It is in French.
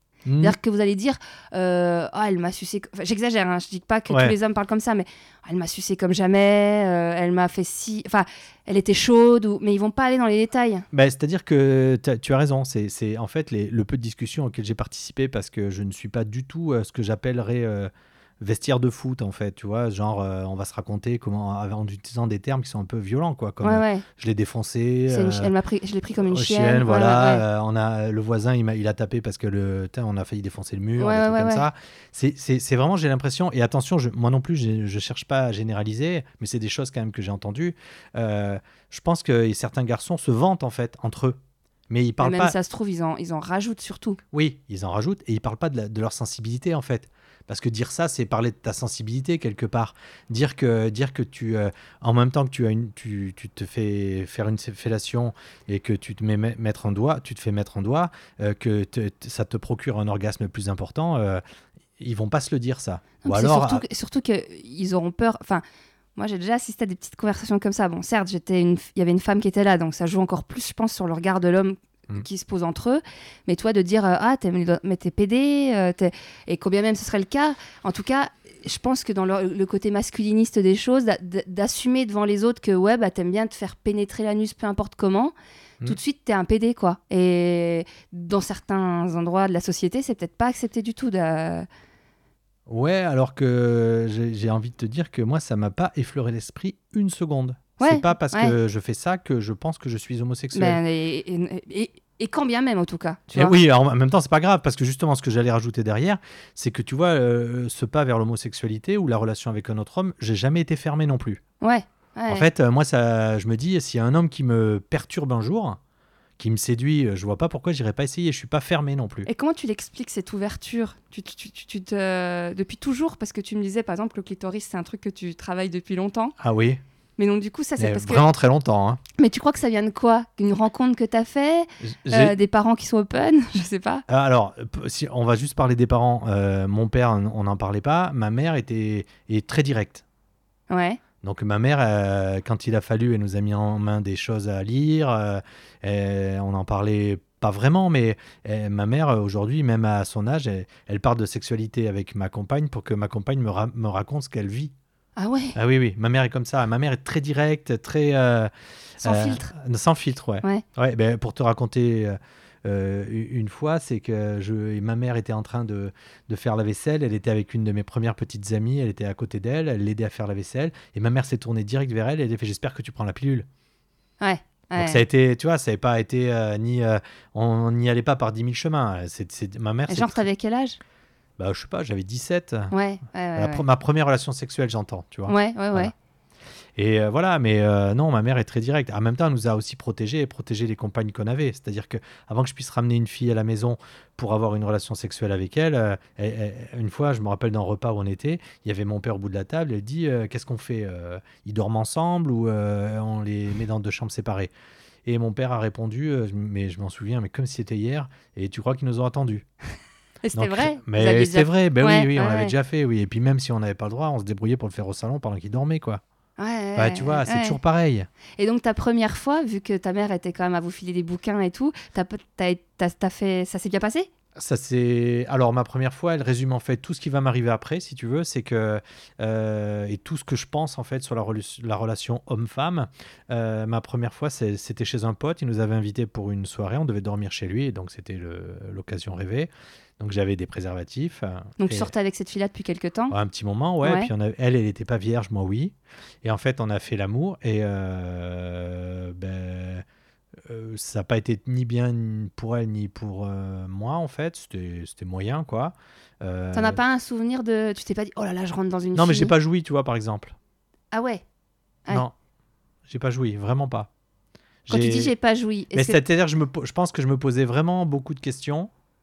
Hmm. C'est-à-dire que vous allez dire euh, Ah, elle m'a sucé. co- Enfin, J'exagère, hein, je dis pas que Ouais. tous les hommes parlent comme ça, mais Ah, elle m'a sucé comme jamais, euh, elle m'a fait si. Enfin, elle était chaude, ou... mais ils vont pas aller dans les détails. Bah, C'est-à-dire que t'as- tu as raison, c'est- c'est en fait les- le peu de discussions auxquelles j'ai participé parce que je ne suis pas du tout euh, ce que j'appellerais euh, vestiaire de foot en fait, tu vois, genre euh, on va se raconter comment en utilisant des termes qui sont un peu violents quoi, comme ouais, euh, ouais. je l'ai défoncé, C'est une euh, chi- elle m'a pris... Je l'ai pris comme une oh, chienne. ouais, voilà, ouais, ouais. euh, on a le voisin il, m'a- il a tapé parce que le tain, on a failli défoncer le mur, Ouais, des ouais, trucs ouais, comme ouais. ça. C'est- C'est c'est vraiment j'ai l'impression et attention, je- moi non plus je, je cherche pas à généraliser, mais c'est des choses quand même que j'ai entendues. Euh, je pense que certains garçons se vantent en fait entre eux. Mais ils Et parlent même pas. ça se trouve, ils en, ils en rajoutent surtout. Oui, ils en rajoutent et ils parlent pas de, la- de leur sensibilité en fait. Parce que dire ça, c'est parler de ta sensibilité quelque part. Dire que, dire que tu, euh, en même temps que tu, as une, tu, tu te fais faire une fellation et que tu te mets me- mettre un doigt, tu te fais mettre un doigt, euh, que te- te- ça te procure un orgasme plus important, euh, ils vont pas se le dire ça. Non, Ou puis c'est alors, ah, surtout, que- surtout qu'ils auront peur. Enfin, moi, j'ai déjà assisté à des petites conversations comme ça. Bon, certes, j'étais une... il y avait une femme qui était là, donc ça joue encore plus, je pense, sur le regard de l'homme Mm. qui se pose entre eux. Mais toi, de dire euh, ah, t'aimes les do- mais t'es pédé, euh, t'es- et combien même ce serait le cas. En tout cas, je pense que dans le, le côté masculiniste des choses, d'a- d'a- d'assumer devant les autres que ouais, bah t'aimes bien te faire pénétrer l'anus, peu importe comment. Mm. Tout de suite, t'es un PD, quoi. Et dans certains endroits de la société, c'est peut-être pas accepté du tout. d'a- ouais, alors que j'ai j'ai envie de te dire que moi, ça m'a pas effleuré l'esprit une seconde. Ouais, c'est pas parce que je fais ça que je pense que je suis homosexuel. Ben, et, et- et- et quand bien même, en tout cas. Tu Et vois Eh oui, alors, en même temps, c'est pas grave parce que justement, ce que j'allais rajouter derrière, c'est que tu vois, euh, ce pas vers l'homosexualité ou la relation avec un autre homme, j'ai jamais été fermé non plus. Ouais. ouais. En fait, euh, moi, ça, je me dis, s'il y a un homme qui me perturbe un jour, qui me séduit, euh, je vois pas pourquoi j'irais pas essayer. Je suis pas fermé non plus. Et comment tu l'expliques cette ouverture tu, tu- tu- tu- tu te... Depuis toujours, parce que tu me disais par exemple que le clitoris c'est un truc que tu travailles depuis longtemps. Ah oui, Mais donc du coup, ça c'est mais parce vraiment très longtemps. hein. que. Mais tu crois que ça vient de quoi Une rencontre que t'as fait J- euh, j'ai- Des parents qui sont open Je sais pas. Ah, Alors, p- si on va juste parler des parents. euh, mon père, on n'en parlait pas. Ma mère était est très directe. Ouais. Donc ma mère, euh, quand il a fallu, elle nous a mis en main des choses à lire. euh, et on en parlait pas vraiment, mais euh, ma mère, euh, aujourd'hui, même à son âge, elle, elle parle de sexualité avec ma compagne pour que ma compagne me, ra- me raconte ce qu'elle vit. Ah ouais, Ah oui, oui, ma mère est comme ça. Ma mère est très directe, très. euh, sans euh, filtre. Sans filtre, ouais. Ouais. ben, pour te raconter euh, euh, une fois, c'est que je, ma mère était en train de, de faire la vaisselle. Elle était avec une de mes premières petites amies. Elle était à côté d'elle. Elle l'aidait à faire la vaisselle. Et ma mère s'est tournée direct vers elle. Et elle a fait J'espère que tu prends la pilule. Ouais. ouais. Donc ça a été, tu vois, ça n'avait pas été euh, ni. euh, on n'y allait pas par 10 000 chemins. C'est, c'est- ma mère. Et c'est Genre, très- t'avais quel âge bah, je sais pas, j'avais 17. Ouais, ouais, ouais. La ouais. pre- Ma première relation sexuelle, j'entends, tu vois. Ouais, ouais, ouais. Voilà. Et euh, voilà, mais euh, non, ma mère est très directe. En même temps, elle nous a aussi protégés et protégé les compagnes qu'on avait. C'est-à-dire que avant que je puisse ramener une fille à la maison pour avoir une relation sexuelle avec elle, euh, elle- elle- une fois, je me rappelle d'un repas où on était, il y avait mon père au bout de la table. Elle dit euh, Qu'est-ce qu'on fait euh, Ils dorment ensemble ou euh, on les met dans deux chambres séparées Et mon père a répondu euh, je- Mais je m'en souviens, mais comme si c'était hier, et tu crois qu'ils nous ont attendus Et C'était Donc, vrai Vous aviez Mais déjà- c'était vrai, ben Ouais, oui, oui, on ouais, l'avait ouais. déjà fait, oui. Et puis même si on n'avait pas le droit, on se débrouillait pour le faire au salon pendant qu'il dormait, quoi. Ouais, ouais, Bah, tu ouais, vois, c'est ouais. toujours pareil. Et donc, ta première fois, vu que ta mère était quand même à vous filer des bouquins et tout, t'as pe- t'as- t'as- t'as fait... ça s'est bien passé Ça c'est alors ma première fois. Elle résume en fait tout ce qui va m'arriver après, si tu veux, c'est que euh, et tout ce que je pense en fait sur la, relu- la relation homme-femme. Euh, ma première fois, c'est- c'était chez un pote. Il nous avait invités pour une soirée. On devait dormir chez lui, et donc c'était le- l'occasion rêvée. Donc j'avais des préservatifs. euh, Donc, tu et- sortais avec cette fille-là depuis quelques temps. Ouais, un petit moment, ouais. Mmh. Ouais. Puis on a- elle, elle n'était pas vierge, moi oui. Et en fait, on a fait l'amour et euh, ben, euh, ça n'a pas été ni bien ni pour elle ni pour euh, moi en fait. C'était c'était moyen quoi. Euh, T'en as pas un souvenir de. Tu t'es pas dit, oh là là, je rentre dans une. Non, mais fille. j'ai pas joui, tu vois, par exemple. Ah ouais. Ouais. Non, j'ai pas joui, vraiment pas. Quand tu dis j'ai pas joui. Mais est-ce que- c'est-à-dire, je, me po- je pense que je me posais vraiment beaucoup de questions